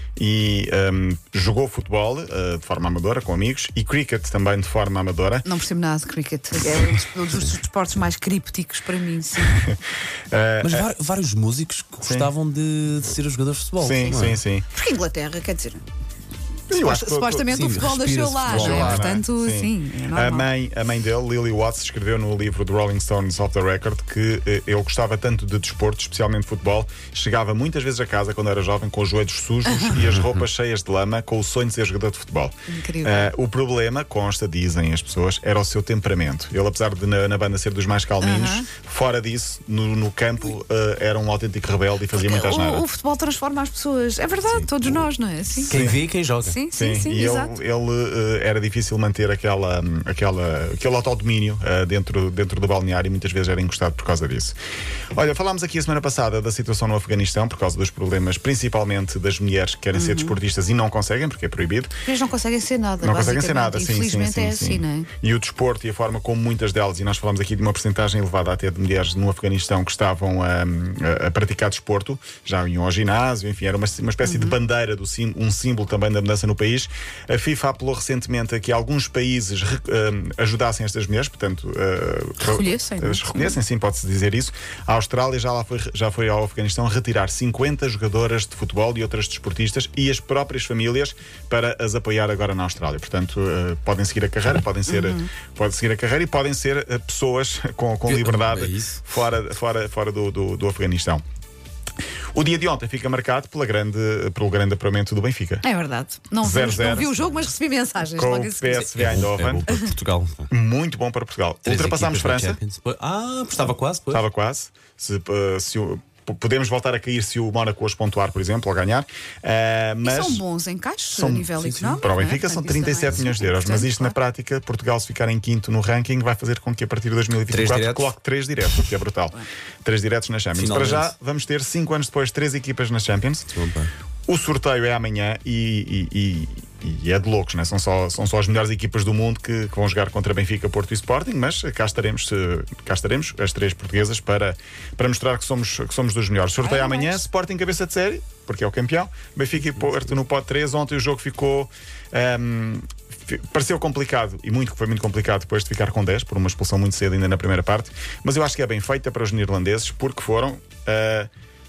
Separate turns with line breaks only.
E ahm, jogou futebol ah, de forma amadora, com amigos, e cricket também de forma amadora.
Não percebo nada de cricket. É um dos- um dos desportos mais crípticos para mim, sim.
Mas var- vários músicos que gostavam de, de ser jogadores de futebol.
Sim,
não é?
sim, sim.
Porque Inglaterra, quer dizer,
Eu acho que-
supostamente o
sim,
futebol
respira-se
nasceu lá,
futebol
não é?
lá, não
é?
Portanto, sim, é normal.
a, mãe, a mãe dele, Lily Watts, escreveu no livro do Rolling Stones of the Record que eh, eu gostava tanto de desporto, especialmente futebol. Chegava muitas vezes a casa quando era jovem com os joelhos sujos e as roupas cheias de lama, com o sonho de ser jogador de futebol.
Incrível.
Eh, o problema, consta, dizem as pessoas, era o seu temperamento. Ele, apesar de na, na banda ser dos mais calminhos,
Aham.
fora disso, no, no campo, eh, era um autêntico rebelde e fazia muitas nada.
o, o futebol transforma as pessoas. É verdade, todos nós, não é? Sim,
Quem vê e quem joga.
sim, sim, sim,
e ele,
exato.
ele, eh, era difícil manter aquela, hum, aquela, aquele autodomínio eh, dentro, dentro do balneário e muitas vezes era encostado por causa disso. Olha, falámos aqui a semana passada da situação no Afeganistão por causa dos problemas, principalmente das mulheres que querem
Uhum.
ser desportistas e não conseguem, porque é proibido.
Eles não conseguem ser nada.
Não conseguem ser
basicamente.
nada, sim, sim,
Infelizmente
sim,
é
sim.
assim, não é?
E o desporto e a forma como muitas delas, e nós falamos aqui de uma porcentagem elevada até de mulheres no Afeganistão que estavam a, a- a praticar desporto, já iam ao ginásio, enfim, era uma, uma espécie
Uhum.
de bandeira, do sim- um símbolo também da mudança no país. A FIFA apelou recentemente a que alguns países re- eh, ajudassem estas mulheres, portanto, eh,
Recolhessem, não é?
eh, recolhessem, sim, pode-se dizer isso. A Austrália já, lá foi, já foi ao Afeganistão retirar 50 jogadoras de futebol e outras desportistas e as próprias famílias para as apoiar agora na Austrália. Portanto, eh, podem seguir a carreira, podem ser,
Uhum.
podem seguir a carreira e podem ser eh, pessoas com, com
Que-
liberdade
é isso.
fora, fora, fora do, do, do Afeganistão. O dia de ontem fica marcado pela grande, pelo grande apuramento do Benfica.
É verdade. Não, vi-
Zero, zero.
não vi o jogo, mas recebi mensagens
Com
logo
o
em seguida.
PSV Eindhoven.
É para Portugal.
Muito bom para Portugal.
Três
Ultrapassámos
equipas na
França.
Champions. Pois- Ah, pois estava quase. Pois.
Estava quase. Se, eh, se o- p- podemos voltar a cair se o Mónaco hoje pontuar, por exemplo, ou ganhar. Eh,
E
mas
são bons encaixes a
são-
nível
sim, sim.
económico.
Para o
não é?
Benfica são
Portanto, isso também
37
é
milhões de euros, mas
importante, é?
isto na
claro.
prática, Portugal se ficar em quinto no ranking vai fazer com que a partir de
Três
2024
diretos.
coloque três diretos, o que é brutal. três diretos na Champions.
Finalmente.
Para já, vamos ter cinco anos depois três equipas na Champions.
Opa.
O sorteio é amanhã e, e- e- e é de loucos, né? são, só, são só as melhores equipas do mundo que, que vão jogar contra Benfica, Porto e Sporting, mas cá estaremos, eh, cá estaremos as três portuguesas, para, para mostrar que somos, que somos dos melhores. Sorteio
Ai,
amanhã,
mas-
Sporting cabeça de série, porque é o campeão, Benfica e Porto no pot 3. Ontem o jogo ficou. ehm, fi- Pareceu complicado e muito, foi muito complicado depois de ficar com 10 por uma expulsão muito cedo, ainda na primeira parte. Mas eu acho que é bem feita para os neerlandeses porque foram ah,